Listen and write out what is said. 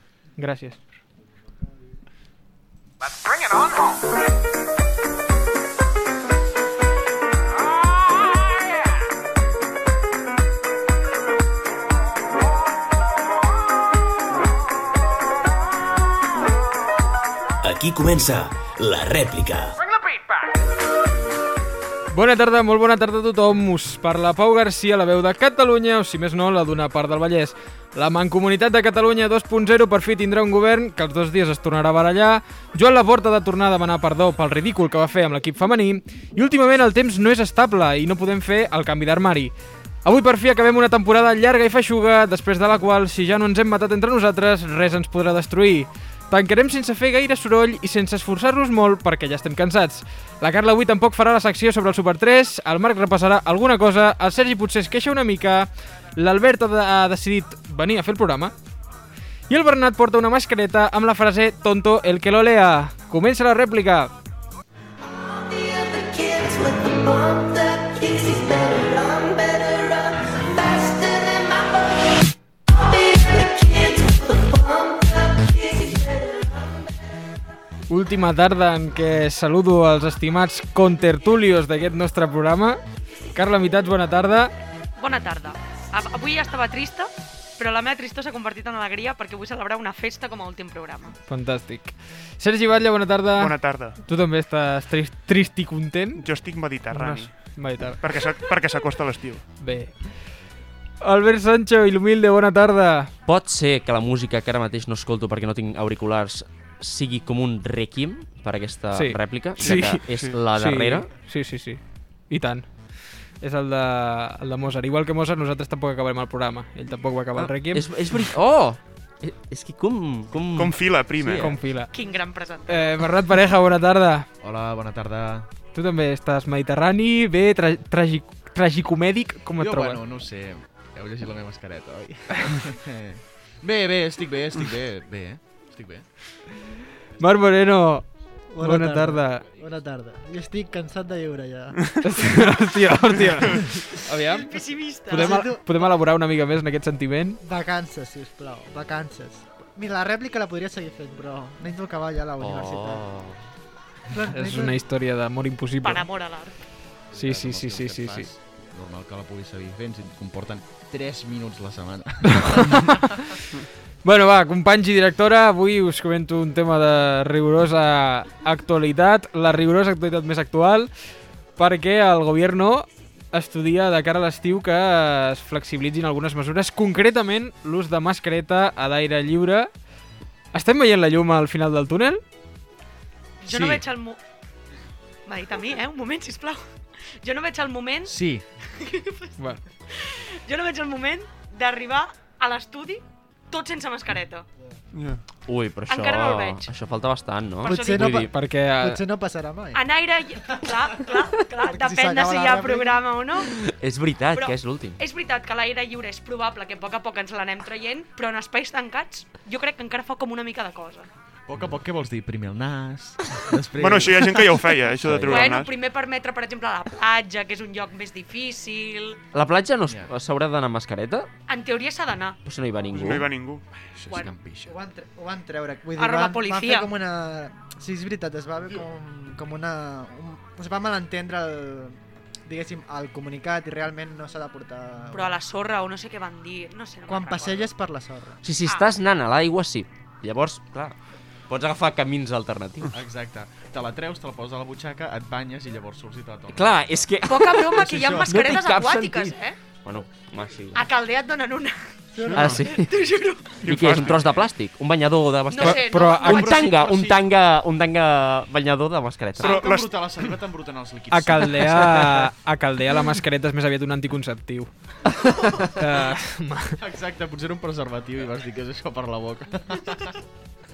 Gracias. Aquí comença la rèplica. Bona tarda, molt bona tarda a tothom. Us parla Pau Garcia, la veu de Catalunya, o si més no, la d'una part del Vallès. La Mancomunitat de Catalunya 2.0 per fi tindrà un govern que els dos dies es tornarà a barallar, Joan Laporta ha de tornar a demanar perdó pel ridícul que va fer amb l'equip femení, i últimament el temps no és estable i no podem fer el canvi d'armari. Avui per fi acabem una temporada llarga i feixuga, després de la qual, si ja no ens hem matat entre nosaltres, res ens podrà destruir. Tancarem sense fer gaire soroll i sense esforçar-nos molt perquè ja estem cansats. La Carla avui tampoc farà la secció sobre el Super 3, el Marc repassarà alguna cosa, el Sergi potser es queixa una mica, l'Albert ha, de- ha decidit venir a fer el programa i el Bernat porta una mascareta amb la frase «Tonto el que lo lea». Comença la rèplica. The other kids with the bump that kicks, he's better run, better run, faster than my body. All the other kids with the bump that kicks, he's better Última tarda en què saludo els estimats contertulios d'aquest nostre programa. Carla Mitats, bona tarda. Bona tarda. Av- Avui estava trista, però la meva tristor s'ha convertit en alegria perquè vull celebrar una festa com a últim programa. Fantàstic. Sergi Batlle, bona tarda. Bona tarda. Tu també estàs trist, trist i content? Jo estic mediterrani. Mai tard. Perquè s'ac- perquè s'acosta l'estiu. Bé. Albert Sancho i l'humilde, bona tarda. Pot ser que la música que ara mateix no escolto perquè no tinc auriculars sigui com un requiem per aquesta Sí. rèplica, Sí. ja que és Sí. la darrera. Sí, sí, sí. I tant. És el de, el de Mozart. Igual que Mozart, nosaltres tampoc acabarem el programa. Ell tampoc va acabar el Requiem. Ah, és, és veritat. Oh! És, és que com... com... Mm. Com fila, prima. Sí, eh? Com fila. Quin gran present. Eh, Bernat Pareja, bona tarda. Hola, bona tarda. Tu també estàs mediterrani, bé, tra tràgic, tragicomèdic, com et jo, trobes? bueno, no ho sé. Heu llegit la meva mascareta, oi? bé, bé, estic bé, estic bé. Bé, eh? Estic bé. Marc Moreno, bona, tarda. Bona tarda. Jo estic cansat de viure ja. hòstia, hòstia. Aviam, Pessimista. podem, el- podem elaborar una mica més en aquest sentiment? Vacances, si us plau, vacances. Mira, la rèplica la podria seguir fent, però necessito acabar ja a la universitat. Oh. Clar, Oh. És necessito- una història d'amor impossible. Per amor a l'art. Sí, sí, Amb el sí, sí, teu que sí, et sí. fas, Normal que la puguis seguir fent si et comporten 3 minuts la setmana. Bueno, va, companys i directora, avui us comento un tema de rigorosa actualitat, la rigorosa actualitat més actual, perquè el govern estudia de cara a l'estiu que es flexibilitzin algunes mesures, concretament l'ús de mascareta a l'aire lliure. Estem veient la llum al final del túnel? Jo Sí. no veig el... Mo... M'ha dit a mi, eh? Un moment, sisplau. Jo no veig el moment... Sí, Bueno, Jo no veig el moment d'arribar a l'estudi tot sense mascareta. Yeah. Ui, però això... Encara no el veig. Això falta bastant, no? Per Potser això no, eh, dic- pa Vull perquè... dir- potser no passarà mai. En aire... i- Clar, clar, clar. Perquè si Depèn de s'acaba si la hi ha rèplica. programa o no. És veritat Però- que és l'últim. És veritat que l'aire lliure és probable que a poc a poc ens l'anem traient, però en espais tancats jo crec que encara fa com una mica de cosa. a poc a poc què vols dir? Primer el nas, després... Bueno, això hi ha gent que ja ho feia, això de treure el Bueno, nas. primer permetre, per exemple, la platja, que és un lloc més difícil... La platja no es- Ja. s'haurà d'anar amb mascareta? En teoria s'ha d'anar. Però si no hi va ningú. No hi va ningú. Això Bueno. sí que em pixa. Ho van, tre ho van treure. Vull Arma van, van policia. fer com una... Sí, és veritat, es va haver com, com una... Un... Es va malentendre el, diguéssim, el comunicat i realment no s'ha de portar... Però a la sorra o no sé què van dir, no sé. No Quan me'n recordo. passeges per la sorra. Si, si estàs anant a l'aigua, sí. Llavors, clar, pots agafar camins alternatius. Mm. Exacte. Te la treus, te la poses a la butxaca, et banyes i llavors surts i te la tornes. Clar, és que... Poca broma Sí, que hi ha això. mascaretes No té cap aquàtiques, sentit. eh? Bueno, home, sí. A Caldea et donen una, Ah, sí? t'ho juro. I què és, un tros de plàstic? Un banyador de No mascareta? sé, però no, no a- un vaig- tanga, però sí. un tanga, un tanga banyador de mascareta. Però Però les- les... la saliva t'embruten els líquids. A Caldea, a Caldea la mascareta és més aviat un anticonceptiu. Uh, Exacte, potser era un preservatiu i vas dir que és això per la boca.